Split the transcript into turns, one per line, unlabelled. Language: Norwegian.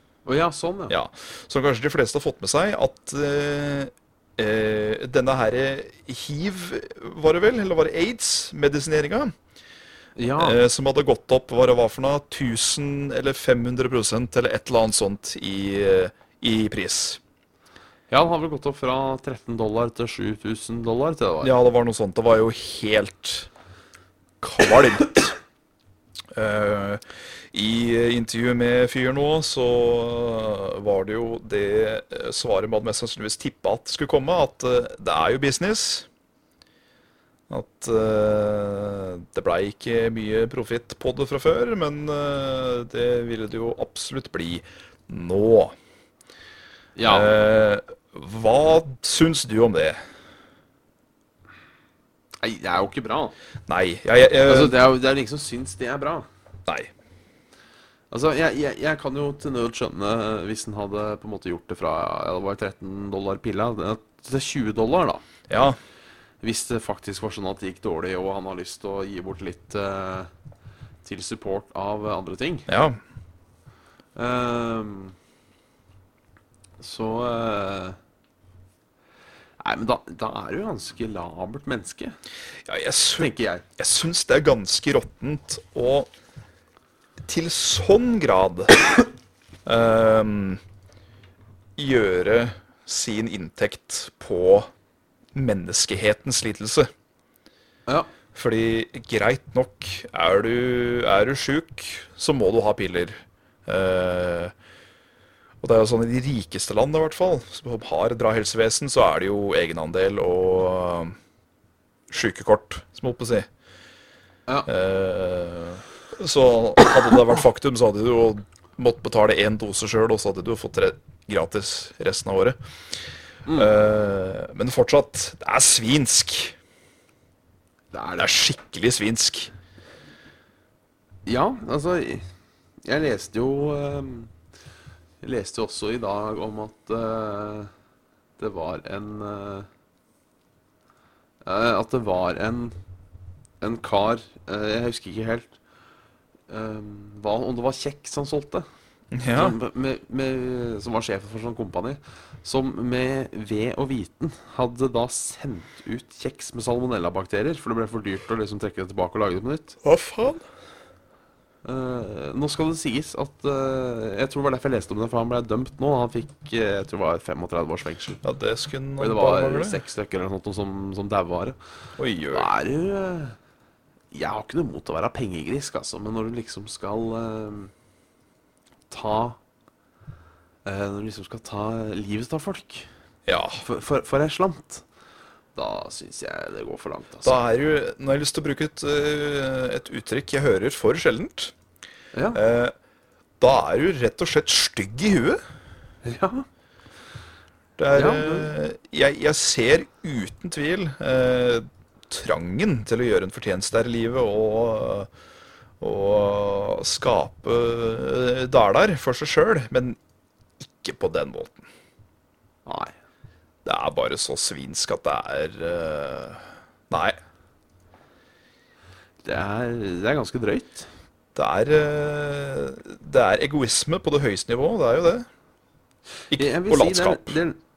Å ja, sånn, ja.
Ja, Som kanskje de fleste har fått med seg, at eh, eh, denne her hiv, var det vel, eller var det aids-medisineringa,
Ja,
eh, som hadde gått opp hva det var for noe, 1000 eller 500 eller et eller annet sånt i, eh, i pris.
ja den har vel gått opp fra 13 dollar til 7000 dollar til det var.
Ja, det var noe sånt. Det var jo helt kvalmt. Eh, I intervjuet med fyren nå, så var det jo det eh, svaret man mest sannsynligvis tippa at skulle komme, at eh, det er jo business. At eh, det blei ikke mye profitt på det fra før, men eh, det ville det jo absolutt bli nå.
Ja.
Eh, hva syns du om det?
Nei, det er jo ikke bra.
Nei, jeg, jeg, jeg
Altså, det er jo det er jo ingen som syns det er bra.
Nei.
Altså, jeg, jeg, jeg kan jo til nød skjønne, eh, hvis en hadde på en måte gjort det fra ja, det var 13 dollar pilla det- til 20 dollar, da.
Ja,
Hvis det faktisk var sånn at det gikk dårlig, og han har lyst til å gi bort litt eh, til support av eh, andre ting.
ja.
Ehm, så eh, Nei, men da, da er du jo ganske labert menneske,
ja jeg, sy
tenker jeg.
jeg syns det er ganske råttent og til sånn grad ehm, gjøre sin inntekt på menneskehetens lidelse.
Ja.
Fordi greit nok, er du, er du sjuk, så må du ha piller. Eh, og det er jo sånn i de rikeste landene i hvert fall, som har et bra helsevesen, så er det jo egenandel og eh, sjukekort, som jeg holdt på å si.
Ja.
Eh, så hadde det vært faktum, så hadde du jo måttet betale én dose sjøl, og så hadde du jo fått re gratis resten av året.
Mm.
Eh, men fortsatt, det er svinsk.
Det er
Det er skikkelig svinsk.
Ja, altså Jeg leste jo ehm, Jeg leste jo også i dag om at eh, det var en eh, eh, At det var en en kar eh, Jeg husker ikke helt ehm, hva, om det var kjeks han solgte.
Ja.
Som, med, med, som var sjefen for sånn kompani. Som med ved og viten hadde da sendt ut kjeks med salmonellabakterier. For det ble for dyrt å liksom trekke det tilbake og lage det på nytt.
Hva faen?
Eh, nå skal det sies at eh, Jeg tror det var derfor jeg leste om det, for han ble dømt nå. Han fikk eh, jeg tror det var 35 års fengsel.
Ja, det skulle han
Fordi det
bare
var
mangle.
seks stykker eller noe sånt som, som daua av det.
Oi, oi.
Da er du eh, Jeg har ikke noe mot å være pengegrisk, altså, men når du liksom skal eh, ta eh, Når du liksom skal ta livet av folk
Ja.
for, for, for ei slant, da syns jeg det går for langt,
Da
altså.
er jo Nå har jeg lyst til å bruke et, eh, et uttrykk jeg hører for sjeldent.
Ja,
Eh, Da er du rett og slett stygg i huet.
ja.
Det er,
Ja,
eh, jeg, jeg ser uten tvil eh, trangen til å gjøre en fortjeneste her i livet og, og skape eh, daler for seg sjøl, men ikke på den måten.
Nei.
Det er bare så svinsk at det er eh, Nei.
Det er, det er ganske drøyt.
Det er, eh, det er egoisme på det høyeste nivå, det er jo det. Ikke,
Jeg vil
og
si det er,
latskap.
det, er,